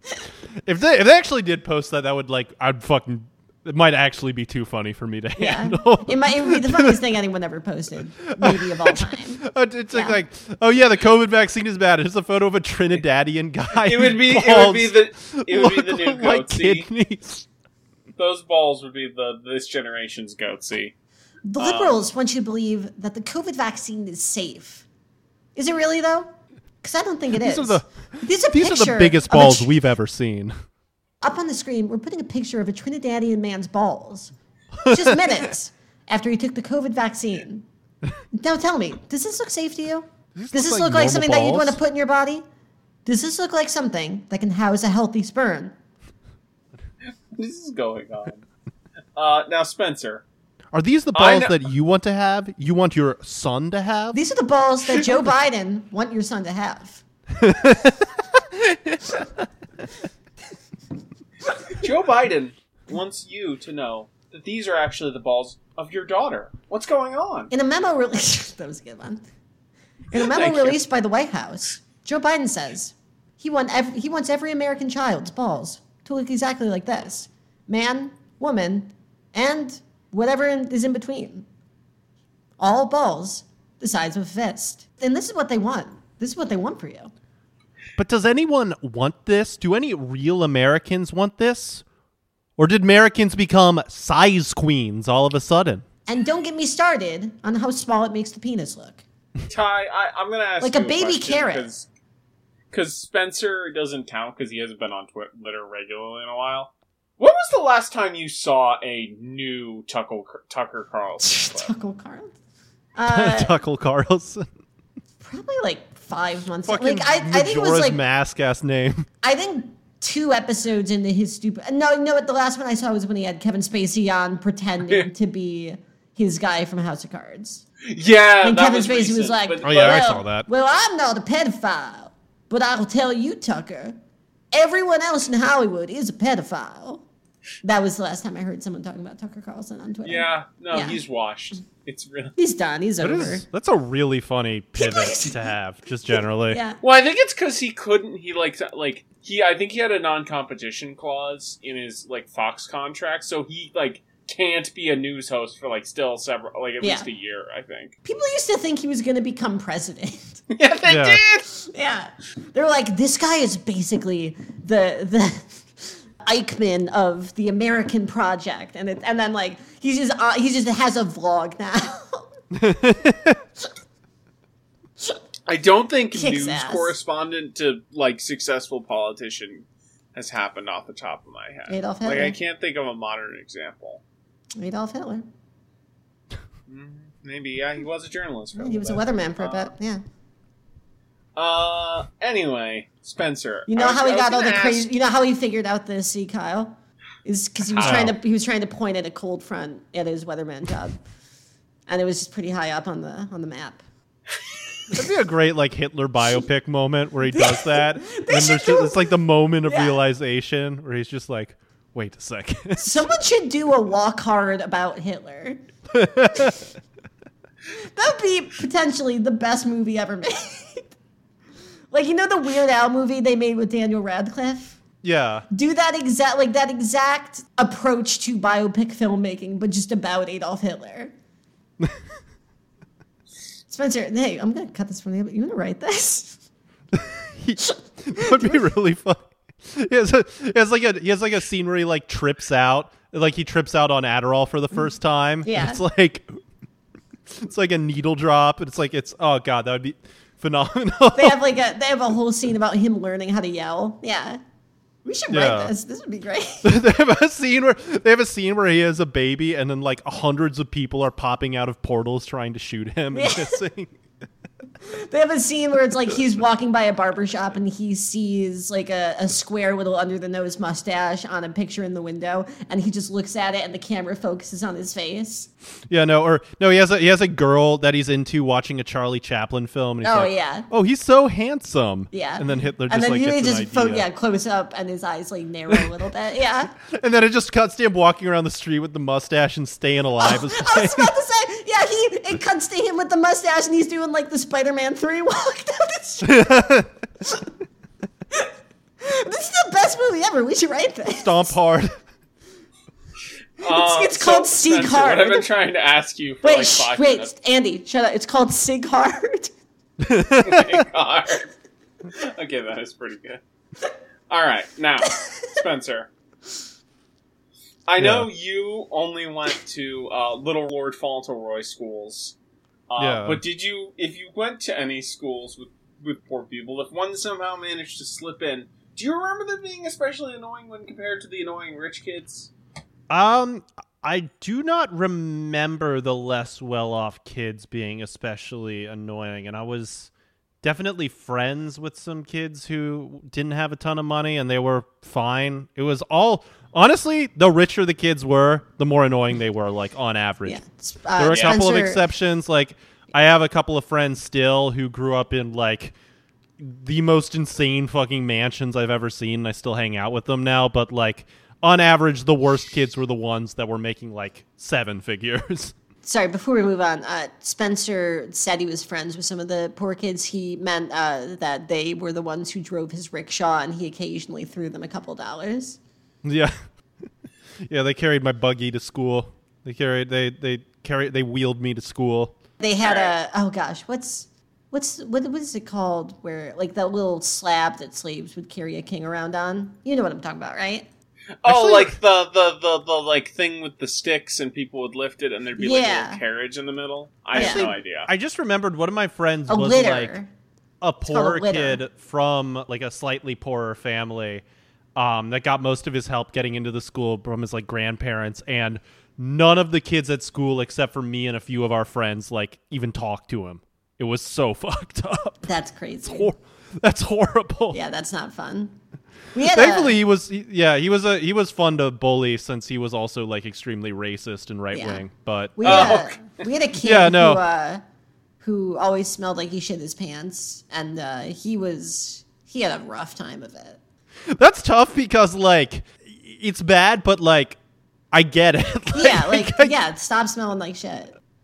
If they if they actually did post that, that would like I'd fucking it might actually be too funny for me to Yeah. handle. It might it would be the funniest thing anyone ever posted, maybe of all time. Uh, it's like, Yeah. like, oh yeah, the COVID vaccine is bad. It's a photo of a Trinidadian guy. It would be. whose It balls would be the. It would be the new look like goatsy. kidneys. Those balls would be the this generation's goatsy. The liberals want you to believe that the COVID vaccine is safe. Is it really though? Because I don't think it is. These are the These are, these are the picture biggest of a balls tr- we've ever seen. up on the screen, we're putting a picture of a Trinidadian man's balls just minutes after he took the COVID vaccine. Now tell me, does this look safe to you? These look does this like look like normal something that you'd want to balls. put in your body? Does this look like something that can house a healthy sperm? This is going on. Uh, now, Spencer. Are these the I balls know- that you want to have? You want your son to have? These are the balls that Joe Biden want your son to have. Joe Biden wants you to know that these are actually the balls of your daughter. What's going on? In a memo released, that was a good one. In a memo Thank you. released by the White House, Joe Biden says he, want ev- he wants every American child's balls to look exactly like this man, woman, and whatever in- is in between. All balls the size of a fist. And this is what they want. This is what they want for you. But does anyone want this? Do any real Americans want this? Or did Americans become size queens all of a sudden? And don't get me started on how small it makes the penis look. Ty, I, I'm going to ask Like you a baby carrot. Because Spencer doesn't count because he hasn't been on Twitter regularly in a while. When was the last time you saw a new Tucker, Tucker Carlson? clip? Tuckle Carl. Uh, Tuckle Carlson. probably like five months. Fucking Like I, I think it was Majora's like mask ass name. I think two episodes into his stupid. uh, No, no. what The last one I saw was when he had Kevin Spacey on pretending to be his guy from House of Cards, yeah, and that Kevin was Spacey recent, was like, but- Oh, yeah, I but- well, saw that. Well, I'm not a pedophile, but I'll tell you, Tucker, everyone else in Hollywood is a pedophile." That was the last time I heard someone talking about Tucker Carlson on Twitter. yeah, no, Yeah. he's washed. It's real. he's done. He's That over. is, that's a really funny pivot to have, just generally. Yeah. Well, I think it's because he couldn't. He like like he. I think he had a non-competition clause in his like Fox contract, so he like can't be a news host for like still several like at Yeah. least a year. I think. People used to think he was going to become president. Yeah, they Yeah. did. Yeah. They're like, this guy is basically the the Eichmann of the American project. And it, and then like he's just uh, he just has a vlog now. I don't think Kicks news ass. correspondent to like successful politician has happened off the top of my head. Adolf like I Hitler. can't think of a modern example. Adolf Hitler. Maybe yeah, he was a journalist. For He was a little bit. weatherman for a bit. Yeah. Uh, anyway, Spencer. You know I was- how he I was got all gonna the ask- crazy you know how he figured out the sea Kyle? Is because he was How? trying to he was trying to point at a cold front at his weatherman job. And it was just pretty high up on the on the map. That'd be a great like Hitler biopic moment where he does that. and there's should just, do- it's like the moment of Yeah. realization where he's just like, wait a second. Someone should do a walk hard about Hitler. that would be potentially the best movie ever made. like you know the Weird Al movie they made with Daniel Radcliffe. Yeah. do that exact like that exact approach to biopic filmmaking, but just about Adolf Hitler. Spencer, hey, I'm gonna cut this from the. You wanna write this? that would be really fun. He has, a, he has like a he has like a scene where he like trips out, like he trips out on Adderall for the first time. and Mm-hmm. Yeah. it's like it's like a needle drop, and it's like it's oh god, that would be phenomenal. They have like a they have a whole scene about him learning how to yell. Yeah, we should Yeah. write this. This would be great. they have a scene where they have a scene where he has a baby, and then like hundreds of people are popping out of portals trying to shoot him and Yeah. missing. They have a scene where it's like he's walking by a barber shop and he sees like a, a square little under the nose mustache on a picture in the window and he just looks at it and the camera focuses on his face. Yeah, no, or no, he has a he has a girl that he's into watching a Charlie Chaplin film. And he's Oh, like, yeah. Oh, he's so handsome. Yeah. And then Hitler just and then like he gets an just fo- idea. yeah, close up and his eyes like narrow a little bit. Yeah. And then it just cuts to him walking around the street with the mustache and staying alive. is I was about to say, yeah, he it cuts to him with the mustache and he's doing like the Spider Man three walk down the street. this is the best movie ever. We should write this. stomp hard. Uh, it's called Seek Spencer, Hard. What I've been trying to ask you for Wait, like shh, five wait, minutes. Andy, shut up. It's called Sig Hard. Seek Hard. Okay, that is pretty good. All right, now Spencer, I know you only went to uh, Little Lord Fauntleroy schools, uh, Yeah. but did you, if you went to any schools with with poor people, if one somehow managed to slip in, do you remember them being especially annoying when compared to the annoying rich kids? Um, I do not remember the less well off kids being especially annoying, and I was definitely friends with some kids who didn't have a ton of money and they were fine. It was all honestly, the richer the kids were, the more annoying they were, like on average. Yeah. it's, uh, there were a couple of Spencer- exceptions. Like I have a couple of friends still who grew up in like the most insane fucking mansions I've ever seen. And I still hang out with them now, but like on average, the worst kids were the ones that were making like seven figures. Sorry, before we move on, uh, Spencer said he was friends with some of the poor kids. He meant uh, that they were the ones who drove his rickshaw and he occasionally threw them a couple dollars. yeah, yeah. They carried my buggy to school. They carried they they carried they wheeled me to school. They had a, oh gosh, what's. What's what what is it called? Where like that little slab that slaves would carry a king around on? You know what I'm talking about, right? Oh, Actually- like the, the, the, the like thing with the sticks and people would lift it and there'd be like a Yeah. little carriage in the middle. I have Actually, no idea. I just remembered one of my friends A was litter. like a called a poor litter. kid from like a slightly poorer family um, that got most of his help getting into the school from his like grandparents and none of the kids at school except for me and a few of our friends like even talked to him it was so fucked up That's crazy. Hor- that's horrible Yeah, that's not fun. We had a- thankfully he was he- yeah he was a he was fun to bully since he was also like extremely racist and right wing but We, Oh, uh, okay. we had a kid Yeah, no. who, uh, who always smelled like he shit his pants, and uh, he was he had a rough time of it. That's tough because like it's bad, but like I get it. Yeah, like I- yeah, stop smelling like shit.